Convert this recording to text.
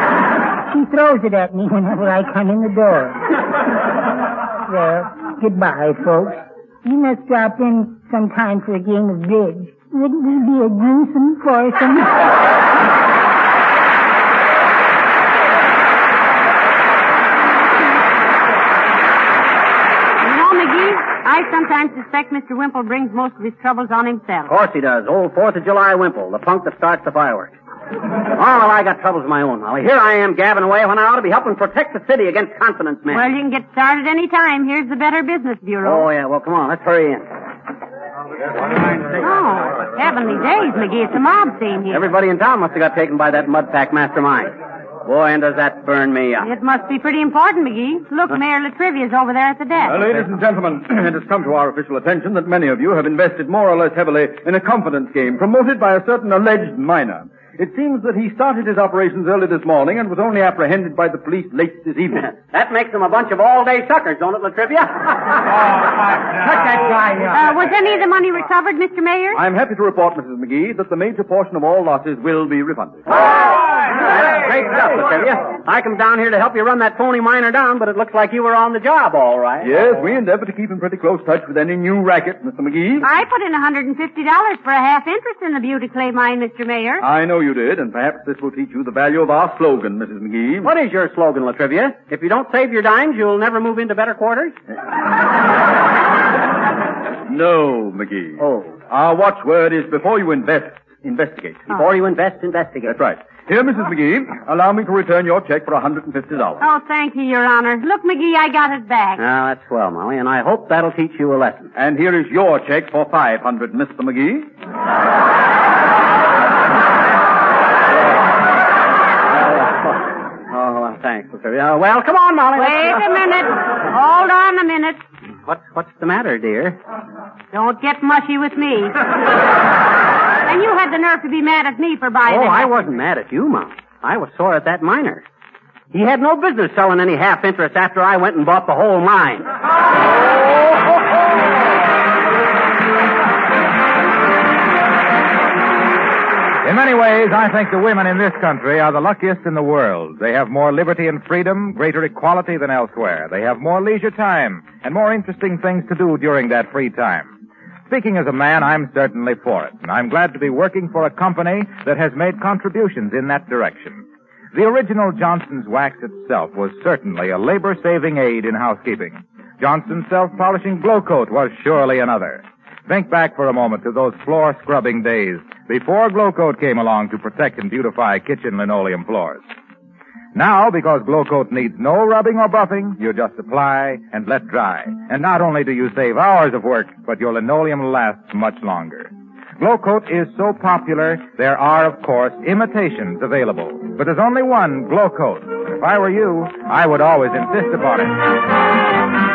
She throws it at me whenever I come in the door. well, goodbye, folks. You must drop in sometime for a game of bridge. Wouldn't we be a gruesome foursome? You know, McGee, I I sometimes suspect Mr. Wimple brings most of his troubles on himself. Of course he does. Old Fourth of July Wimple, the punk that starts the fireworks. Oh, well, I got troubles of my own, Molly. Here I am gabbing away when I ought to be helping protect the city against confidence men. Well, you can get started any time. Here's the Better Business Bureau. Oh, yeah. Well, come on. Let's hurry in. Oh, heavenly days, McGee. It's a mob scene here. Everybody in town must have got taken by that mud pack mastermind. Boy, and does that burn me up. It must be pretty important, McGee. Look, Mayor La Trivia's over there at the desk. Uh, ladies and gentlemen, it has come to our official attention that many of you have invested more or less heavily in a confidence game promoted by a certain alleged miner. It seems that he started his operations early this morning and was only apprehended by the police late this evening. that makes them a bunch of all-day suckers, don't it, La Trivia? Cut that guy Uh, was any of the money recovered, Mr. Mayor? I'm happy to report, Mrs. McGee, that the major portion of all losses will be refunded. Great stuff, La Trivia. I come down here to help you run that phony miner down, but it looks like you were on the job, all right. Yes, we endeavor to keep in pretty close touch with any new racket, Mr. McGee. I put in $150 for a half interest in the Beauty Clay mine, Mr. Mayor. I know you did, and perhaps this will teach you the value of our slogan, Mrs. McGee. What is your slogan, La Trivia? If you don't save your dimes, you'll never move into better quarters? No, McGee. Oh. Our watchword is before you invest, investigate. Before you invest, investigate. That's right. Here, Mrs. McGee, allow me to return your check for $150. Oh, thank you, Your Honor. Look, McGee, I got it back. Now, that's well, Molly, and I hope that'll teach you a lesson. And here is your check for 500 Mr. McGee. Oh, well, thanks, La Trivia. Uh, well, come on, Molly. Wait a minute. Hold on a minute. What's, what's the matter, dear? Don't get mushy with me. and you had the nerve to be mad at me for buying Oh, it. I wasn't mad at you, Mom. I was sore at that miner. He had no business selling any half interest after I went and bought the whole mine. In many ways, I think the women in this country are the luckiest in the world. They have more liberty and freedom, greater equality than elsewhere. They have more leisure time and more interesting things to do during that free time. Speaking as a man, I'm certainly for it, and I'm glad to be working for a company that has made contributions in that direction. The original Johnson's wax itself was certainly a labor-saving aid in housekeeping. Johnson's self-polishing Glo-Coat was surely another. Think back for a moment to those floor scrubbing days before Glo-Coat came along to protect and beautify kitchen linoleum floors. Now, because Glo-Coat needs no rubbing or buffing, you just apply and let dry. And not only do you save hours of work, but your linoleum lasts much longer. Glo-Coat is so popular, there are, of course, imitations available. But there's only one Glo-Coat. If I were you, I would always insist upon it.